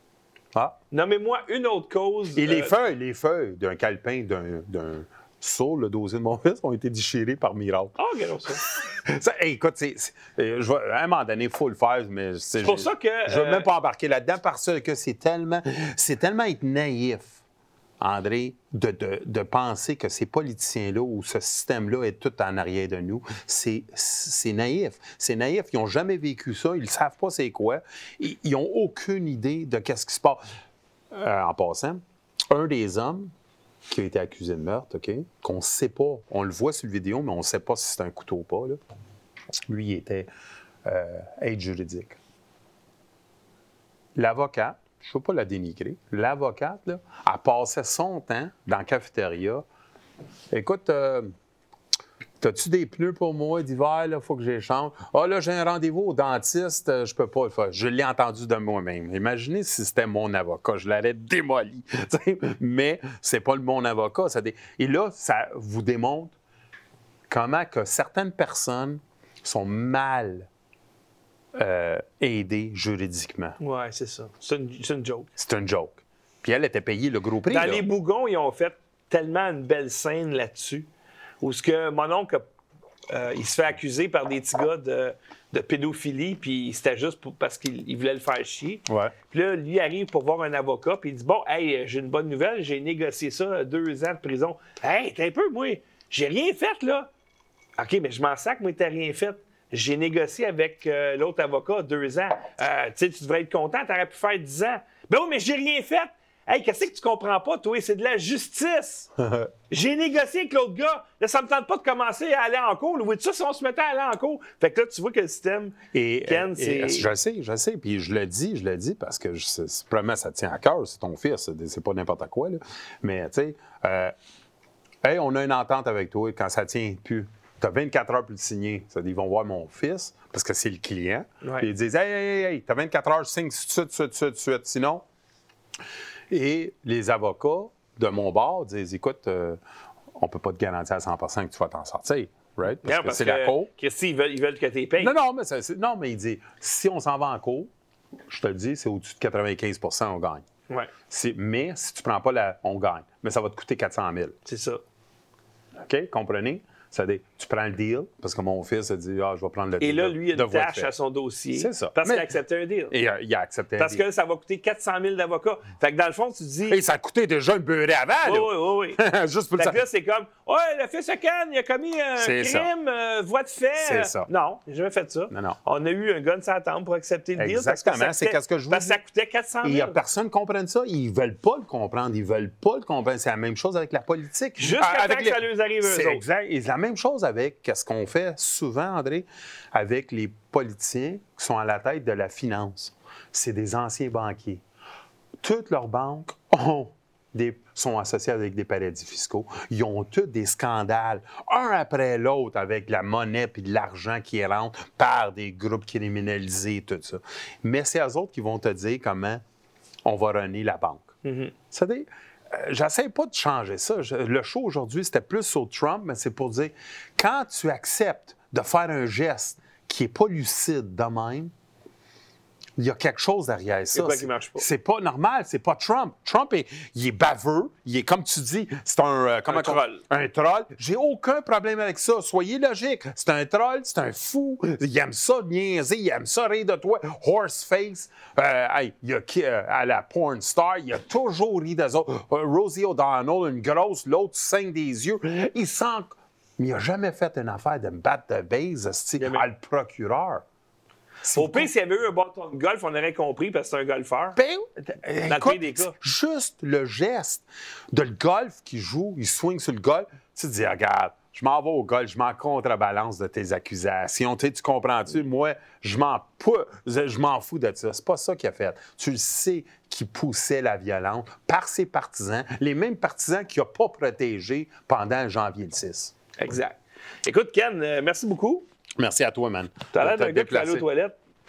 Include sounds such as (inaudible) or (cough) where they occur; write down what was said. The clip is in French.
Ah. Nommez-moi une autre cause. Et les euh, feuilles, les feuilles d'un calepin, d'un, sur le dossier de mon fils ont été déchirées par miracle. Ah, regardons ça. (laughs) Ça, hey, écoute, euh, je vais- à un moment donné, il faut le faire, mais c'est pour ça que, Je ne veux euh, même pas embarquer là-dedans parce que c'est tellement, c'est tellement être naïf, André, de, de- de penser que ces politiciens-là ou ce système-là est tout en arrière de nous. C'est, naïf. C'est naïf. Ils n'ont jamais vécu ça. Ils ne savent pas c'est quoi. Ils n'ont aucune idée de qu'est-ce qui se passe. Euh, en passant, un des hommes qui a été accusé de meurtre, OK, qu'on ne sait pas, on le voit sur le vidéo, mais on ne sait pas si c'est un couteau ou pas, là. lui, il était euh, aide juridique. L'avocate, je ne veux pas la dénigrer, l'avocate, là, elle passait son temps dans la cafétéria. Écoute, euh, T'as-tu des pneus pour moi d'hiver? Il faut que j'échange. Ah, là, j'ai un rendez-vous au dentiste, je peux pas le faire. Je l'ai entendu de moi-même. Imaginez si c'était mon avocat, je l'aurais démoli. (laughs) Mais c'est pas le mon avocat. Ça Et là, ça vous démontre comment que certaines personnes sont mal euh, aidées juridiquement. Ouais, c'est ça. C'est une, une joke. C'est un joke. Puis elle était payée le gros prix. Dans là. les Bougons, ils ont fait tellement une belle scène là-dessus, où ce que mon oncle, euh, il se fait accuser par des petits gars de, de pédophilie, puis c'était juste pour- parce qu'il il voulait le faire chier. Ouais. Puis là, lui arrive pour voir un avocat, puis il dit Bon, hey, j'ai une bonne nouvelle, j'ai négocié ça, deux ans de prison. Hey, t'es un peu, moi, j'ai rien fait, là. OK, mais je m'en sac, moi, t'as rien fait. J'ai négocié avec euh, l'autre avocat deux ans. Euh, tu sais, tu devrais être content, t'aurais pu faire dix ans. Ben oui, mais j'ai rien fait. Hey, qu'est-ce que tu comprends pas, toi? C'est de la justice. (laughs) J'ai négocié avec l'autre gars. Là, ça me tente pas de commencer à aller en cours. Oui, ça, si on se mettait à aller en cours? Fait que là, tu vois que le système. Et, Ken, euh, c'est- et, je sais, je sais. Puis je le dis, je le dis parce que probablement ça tient à cœur, c'est ton fils, c'est c'est pas n'importe quoi. Là. Mais tu sais, euh, hey, on a une entente avec toi quand ça tient plus. Tu as 24 heures pour le signer. Ça dit, ils vont voir mon fils parce que c'est le client. Ouais. Puis ils disent Hey, hey, hey, hey, tu as 24 heures, signe tout de suite, tout de suite, tout suite. Sinon. Et les avocats de mon bord disent Écoute, euh, on peut pas te garantir à 100% que tu vas t'en sortir. Right? Parce Non, que c'est la que, cour. Christy, ils veulent, ils veulent que tu payes. Non, non, mais, ça- non, mais il dit, si on s'en va en cours, je te le dis, c'est au-dessus de 95% on gagne. Ouais, mais si tu ne prends pas la... On gagne. Mais ça va te coûter 400 000. c'est ça. OK? Comprenez? Ça dit, tu prends le deal, parce que mon fils a dit, ah, je vais prendre le Et deal. là, de- lui, il a une tâche à son dossier. C'est ça. Parce qu'il a accepté un deal. Et il a, il a accepté un Parce deal. que ça va coûter 400 000 d'avocats. Fait que dans le fond, tu dis. Et ça a coûté déjà une beurrée avant, Oui, là. oui, oui, oui. (laughs) Juste pour le Fait que savoir. là, c'est comme, ouais, le fils de Cannes, il a commis un crime, euh, voie de fait. C'est ça. Non, j'ai jamais fait ça. Non, non. On a eu un gun la tempe pour accepter le deal. que Exactement, c'est qu'est-ce que je vous Parce que ça coûtait 400 Et il 000. n'y a personne qui comprenne ça. Ils veulent pas le comprendre. Ils veulent pas le comprendre. C'est la même chose avec la politique. Jusqu'à Ah, temps que ça leur arrive eux C'est autres. exact. Et c'est la même chose avec ce qu'on fait souvent, André, avec les politiciens qui sont à la tête de la finance. C'est des anciens banquiers. Toutes leurs banques ont des- sont associées avec des paradis fiscaux. Ils ont tous des scandales, un après l'autre, avec la monnaie et de l'argent qui rentre par des groupes criminalisés, tout ça. Mais c'est eux autres qui vont te dire comment on va runner la banque. C'est-à-dire, euh, j'essaie pas de changer ça. Le show aujourd'hui, c'était plus sur Trump, mais c'est pour dire, quand tu acceptes de faire un geste qui est pas lucide de même, il y a quelque chose derrière ça. C'est- pas? C'est pas normal, c'est pas Trump. Trump, est, il est baveux, il est, comme tu dis, c'est un... euh, comment Un troll. Un troll. J'ai aucun problème avec ça. Soyez logique. C'est un troll, c'est un fou. Il aime ça niaiser, il aime ça rire de toi. Horseface. Euh, hey, il y a qui, euh, à la porn star, il a toujours ri des autres. Rosie O'Donnell, une grosse, l'autre saigne des yeux. Il sent... Mais il n'a jamais fait une affaire de me battre de base, à le procureur. Au pire, s'il y avait eu un bâton de golf, on aurait compris parce que c'est un golfeur. Ben, Dans écoute, des cas. juste le geste de le golf qui joue, il swing sur le golf, tu te dis, regarde, je m'en vais au golf, je m'en contrebalance de tes accusations. Tu, sais, tu comprends-tu? Moi, je m'en je m'en fous de ça. C'est pas ça qu'il a fait. Tu le sais qu'il poussait la violence par ses partisans, les mêmes partisans qu'il n'a pas protégés pendant janvier le 6. Exact. Écoute, Ken, euh, merci beaucoup. Merci à toi, man. Tu as l'air d'un gars qui aller aux toilettes.